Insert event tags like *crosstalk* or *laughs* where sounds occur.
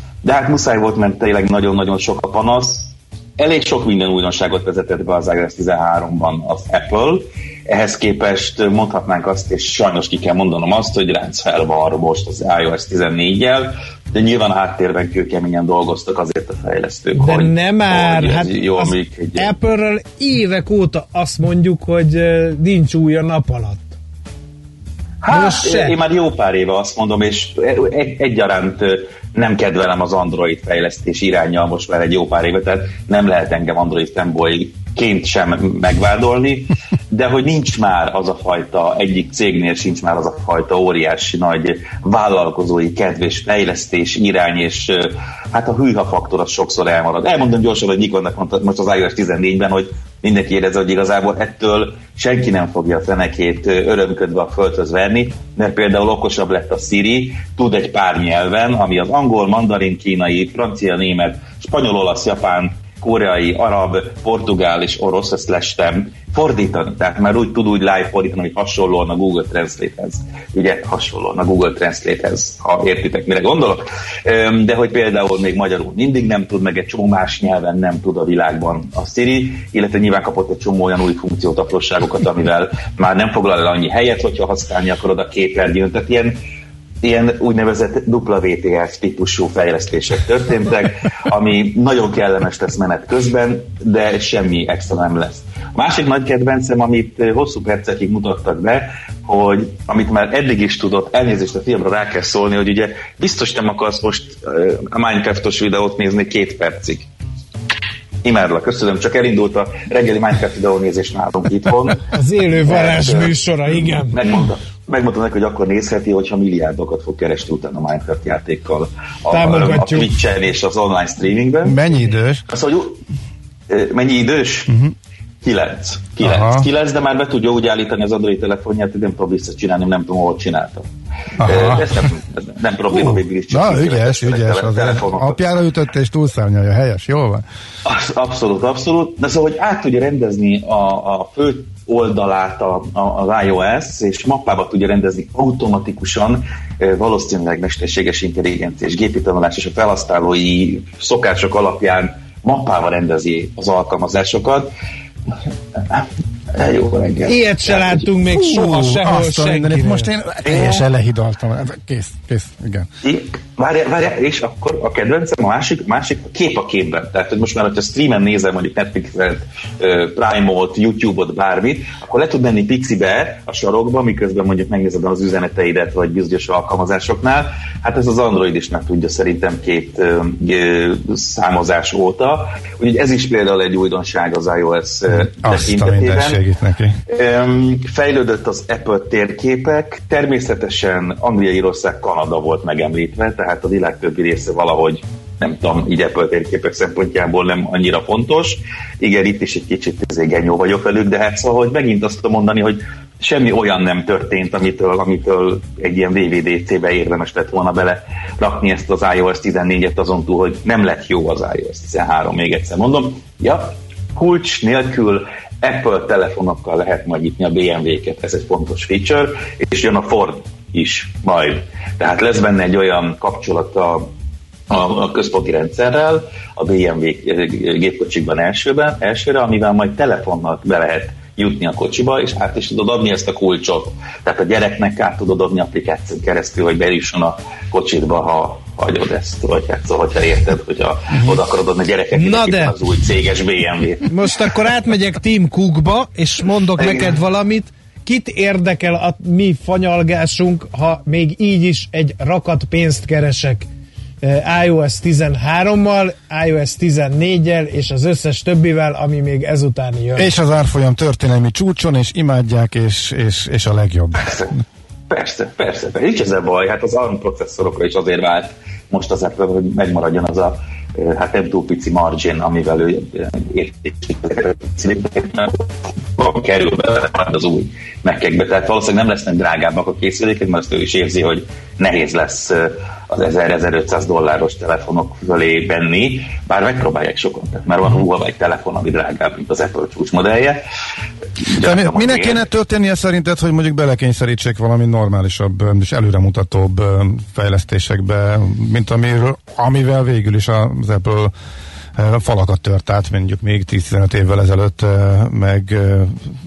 de hát muszáj volt, mert tényleg nagyon-nagyon sok a panasz, elég sok minden újdonságot vezetett be az iOS 13-ban az Apple, ehhez képest mondhatnánk azt, és sajnos ki kell mondanom azt, hogy ránc felvar most az iOS 14-jel, de nyilván a háttérben kőkeményen dolgoztak azért a fejlesztők. De hogy, nem már, hát jó, az egy... Apple-ről évek óta azt mondjuk, hogy nincs új a nap alatt. Hát, én már jó pár éve azt mondom, és egy, egyaránt nem kedvelem az Android fejlesztés irányjal most már egy jó pár éve, tehát nem lehet engem Android fanboyként sem megvádolni, de hogy nincs már az a fajta, egyik cégnél sincs már az a fajta óriási nagy vállalkozói kedv és fejlesztés irány, és hát a hűha faktor az sokszor elmarad. Elmondom gyorsan, hogy mik vannak most az iOS 14-ben, hogy mindenki érezze, hogy igazából ettől senki nem fogja a fenekét örömködve a földhöz verni, mert például okosabb lett a Siri, tud egy pár nyelven, ami az angol, mandarin, kínai, francia, német, spanyol, olasz, japán, koreai, arab, portugál és orosz, ezt lestem fordítani. Tehát már úgy tud úgy live fordítani, hogy hasonlóan a Google Translate-hez. Ugye hasonlóan a Google Translate-hez, ha értitek, mire gondolok. De hogy például még magyarul mindig nem tud, meg egy csomó más nyelven nem tud a világban a Siri, illetve nyilván kapott egy csomó olyan új funkciót, apróságokat, amivel már nem foglal el annyi helyet, hogyha használni akarod a képernyőn. Tehát ilyen ilyen úgynevezett WTF típusú fejlesztések történtek, ami nagyon kellemes lesz menet közben, de semmi extra nem lesz. A másik nagy kedvencem, amit hosszú percekig mutattak be, hogy amit már eddig is tudott, elnézést a filmre rá kell szólni, hogy ugye biztos nem akarsz most a Minecraftos videót nézni két percig. Imádlak, köszönöm, csak elindult a reggeli Minecraft videónézés nálunk itthon. *laughs* Az élő varázs műsora, igen. Megmondta, megmondta neki, hogy akkor nézheti, hogyha milliárdokat fog keresni utána a Minecraft játékkal a, a Twitch-en és az online streamingben. Mennyi idős? Azt mondja, mennyi idős? Uh-huh. 9. 9. 9, de már be tudja úgy állítani az Android telefonját, hogy nem tudom visszacsinálni, nem tudom, hol csináltam. Aha. Ez nem, ez nem probléma, végül is csak Na, ügyes, ügyes. Azért apjára ütött és túlszárnyalja, helyes, jól van? Abszolút, abszolút. De szóval, hogy át tudja rendezni a, a fő oldalát a, a, az iOS, és mappába tudja rendezni automatikusan, valószínűleg mesterséges intelligencia és gépi tanulás és a felhasználói szokások alapján mappába rendezi az alkalmazásokat. Jó reggel. Ilyet se láttunk még Hú, soha sehol senkinél. Most én teljesen lehidaltam. Kész, kész, igen. Várjál, várjál, és akkor a kedvencem, a másik, másik a kép a képben. Tehát, hogy most már, hogyha streamen nézem mondjuk Netflixet, Prime-ot, YouTube-ot, bármit, akkor le tud menni Pixibe a sarokba, miközben mondjuk megnézed az üzeneteidet, vagy bizonyos alkalmazásoknál. Hát ez az Android is meg tudja szerintem két ö, ö, számozás óta. Úgyhogy ez is például egy újdonság az iOS tekintetében. neki. Fejlődött az Apple térképek, természetesen Anglia, Írország, Kanada volt megemlítve, tehát a világ többi része valahogy nem tudom, így Apple térképek szempontjából nem annyira fontos. Igen, itt is egy kicsit genyó vagyok velük, de hát szóval, hogy megint azt tudom mondani, hogy semmi olyan nem történt, amitől, amitől egy ilyen VVDC-be érdemes lett volna bele rakni ezt az iOS 14-et azon túl, hogy nem lett jó az iOS 13, még egyszer mondom. Ja, kulcs nélkül Apple telefonokkal lehet majd nyitni a BMW-ket, ez egy fontos feature, és jön a Ford is majd. Tehát lesz benne egy olyan kapcsolat a, központi rendszerrel, a BMW gépkocsikban elsőben, elsőre, amivel majd telefonnal be lehet jutni a kocsiba, és át is tudod adni ezt a kulcsot. Tehát a gyereknek át tudod adni applikáción keresztül, hogy bejusson a kocsitba, ha hagyod ezt, vagy hát szóval, hogyha érted, hogyha oda akarod adni a gyerekek, de. az új céges BMW. Most akkor átmegyek Team Cookba, és mondok Igen. neked valamit, kit érdekel a mi fanyalgásunk, ha még így is egy rakat pénzt keresek eh, iOS 13-mal, iOS 14-jel és az összes többivel, ami még ezután jön. És az árfolyam történelmi csúcson, és imádják, és, és, és a legjobb. Persze, persze, persze. persze. Nincs ez a baj, hát az ARM processzorokra is azért vált most az Apple, hogy megmaradjon az a hát túl pici margin, amivel ő kerül bele az új mekkekbe. Tehát valószínűleg nem lesznek drágábbak a készülékek, mert azt ő is érzi, hogy nehéz lesz az 1000-1500 dolláros telefonok fölé benni, bár megpróbálják sokan, tehát már van Huawei telefon, ami drágább, mint az Apple csúcs modellje. De mi, minek kéne történnie szerinted, hogy mondjuk belekényszerítsék valami normálisabb és előremutatóbb fejlesztésekbe, mint amiről, amivel végül is az Apple falakat tört át, mondjuk még 10-15 évvel ezelőtt, meg